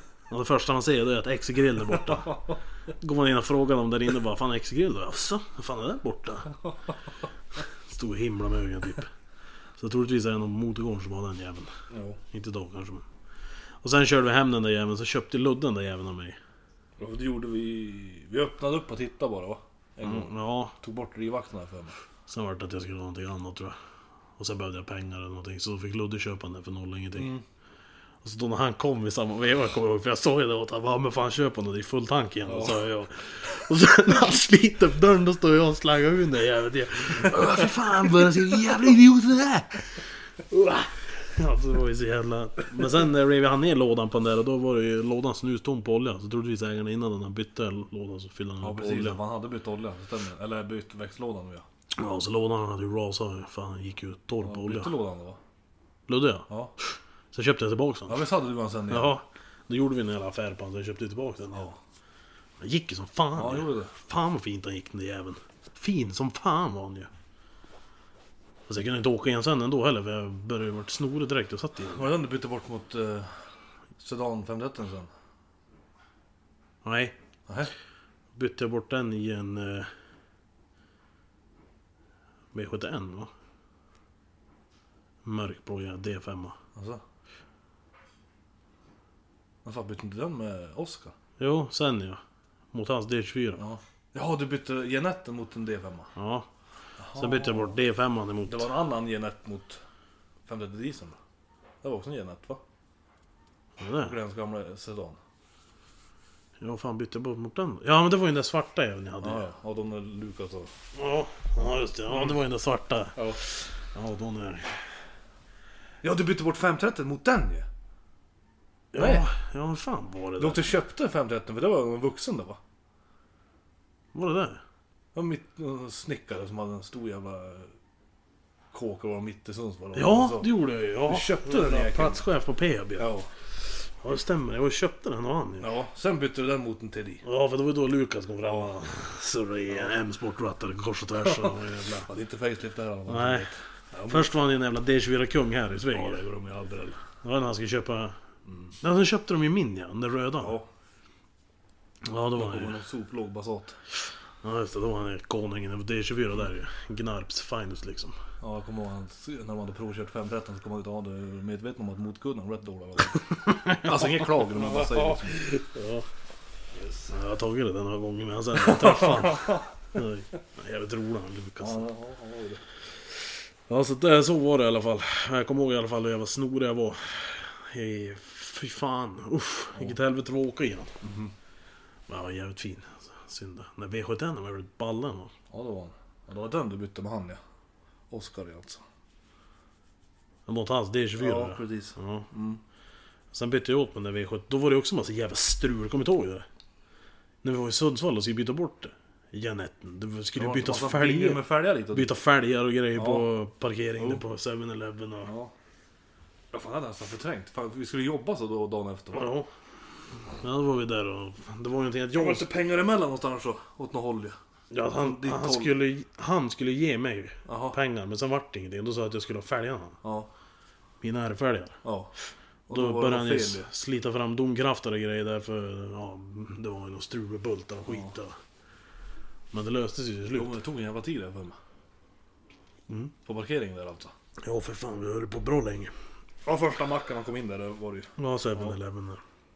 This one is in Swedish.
Och det första man ser det är att exegrillen är borta. Går man in och frågar dem där inne bara Fan exegrill då? Jaså? Vad fan är den borta? Stod och himla med ögonen typ. Så troligtvis är det någon på motorgården som har den jäveln. Jo. Inte då kanske men. Och sen körde vi hem den där jäveln, så köpte Ludde den där jäveln av mig. Och Det gjorde vi... Vi öppnade upp och tittade bara va? En gång. Ja, Tog bort drivvakten här för mig. sen var det att jag skulle ha någonting annat tror jag. Och sen behövde jag pengar eller någonting, så då fick Ludde köpa den där för noll ingenting. Mm. Och så då när han kom i samma veva, kommer jag ihåg, för jag sa ju det åt honom, "Ja, men fan köp den, det är full tank igen. Och, så jag. och sen när han sliter upp dörren, då står jag och slaggar ur den där jäveln. Jag, "Åh, För fan, börjar se jävla idiot för det här! Uah. Ja, så det var ju så jävla... Men sen eh, rev han ner lådan på den där och då var det ju lådan snustom på olja. Så troligtvis ägaren innan den här bytte lådan så fyllde han Ja upp precis, olja. han hade bytt olja, det stämmer. Eller bytt växellådan ja. Ja, så lådan hade ju rasat. Fan, den gick ju torr på ja olja. bytte lådan då va? Ludde ja. Ja. Sen köpte jag tillbaka Ja den. visst hade du en sen igen? Ja. Då gjorde vi en jävla affär på den så jag köpte tillbaka den. Ja. Den gick ju som fan. Ja, ju. gjorde det. Fan vad fint han gick den där jäveln. Fin som fan var han ju. Fast jag kunde inte åka igen sen ändå heller för jag började ju vart snorig direkt och satt i den. Var det den du bytte bort mot eh, Sedan 530 sen? Nej, Nej. bytte jag bort den i en... Eh, V71 va? Mörkblå ja, D5. Alltså. Varför bytte inte den med Oscar? Jo, sen ja. Mot hans D24. Ja. Ja, du bytte Jeanette mot en D5. Ja. Sen bytte jag bort D5 emot... Det var en annan Jeanette mot 530 dieseln. Det var också en Jeanette va? Ja, det. Grens gamla Sedan. Ja, fan bytte jag bort mot den? Ja, men det var ju den där svarta jäveln jag hade. Ja, Mm. Ja, ja. Och de där Lukas och... ja. just det. Ja, det var ju den där svarta. Ja. Ja, de är... ja, du bytte bort 530 mot den ju. Nej. Ja, ja, vad fan var det Du där? åkte och köpte 530 för det var en vuxen där va? Var det där? Det var mitt en snickare som hade en stor jävla eh, kåk och var mitt i Sundsvall. Ja, Så- det gjorde jag ju. Ja. Du köpte den ja, jäkeln. Platschef på PB. Ja. ja. det stämmer. Jag var och köpte den av han ju. Ja. Ja, sen bytte du den mot en TDI. för det var ju då Lukas kom fram och surrade i en M-sportrattar kors och tvärs. Och jävla... Ja, det är inte facelift där alla. Nej. Först var han ju en jävla D24-kung här i Sveg. Ja, det gjorde de ju aldrig heller. Det var när han skulle köpa... Ja, sen köpte de ju min ja, den där röda. Ja, Ja, då då var var han det ju... någon soplåg Basat. Ja, just det, då var han ju konungen över D24 där ju. Gnarps finest liksom. Ja, jag kommer ihåg han, när man hade provkört 513 så kom man ut och hade medveten om att motkudden var rätt dålig. Alltså inget klagomål, men bara säger liksom. Ja. Ja, Jag har tagit det där några gånger men sen har jag träffat honom. Jävligt rolig han Lukas. Ja, ja, ja, ja. Ja, så, det, så var det i alla fall. Jag kommer ihåg i alla fall hur jag var snorig jag var. I, fy fan, usch. Vilket helvete det var att åka igenom. Mhm. Men han var jävligt fin. Alltså, synd det. När V71 var jävligt balla han var. Ja, det var han. Ja, det var den du bytte med han ja. Oskar ja, alltså. Mot hans D24. Ja, Ja, precis. ja. Mm. Sen bytte jag åt mig när V70. Då var det också en massa jävla strul. Kommer du inte ihåg det? När vi var i Sundsvall och skulle byta bort det. Genetten. Det skulle Det ju var byta en massa bilder fälgar. alltså, med fälgar lite. Byta fälgar och grejer Ja. på parkeringen Jo. på 7-Eleven och... Ja. Jag fan, jag hade nästan förträngt. Fan, vi skulle jobba så då dagen efter. va? Ja. Ja, då var vi där och... Det var ju någonting att Det var jag... lite pengar emellan någonstans så, åt något håll ju. Ja, att han, Ditt han, håll. skulle, han skulle ge mig Jaha. pengar, men sen vart det ingenting. Då sa jag att jag skulle ha fälgarna. Ja. Mina R-fälgar. Ja. Och Då, började han ju ju. s- slita fram domkrafter och grejer där för... Ja, det var ju någon strul med bultar och skit. Och. Men det löstes ju till slut. Jo, men det tog en jävla tid där för mig. Mm. På parkeringen där alltså. Ja, för fan. Vi höll på bra länge. Ja, första macken han kom in där det var det ju. Ja, 7-Eleven där.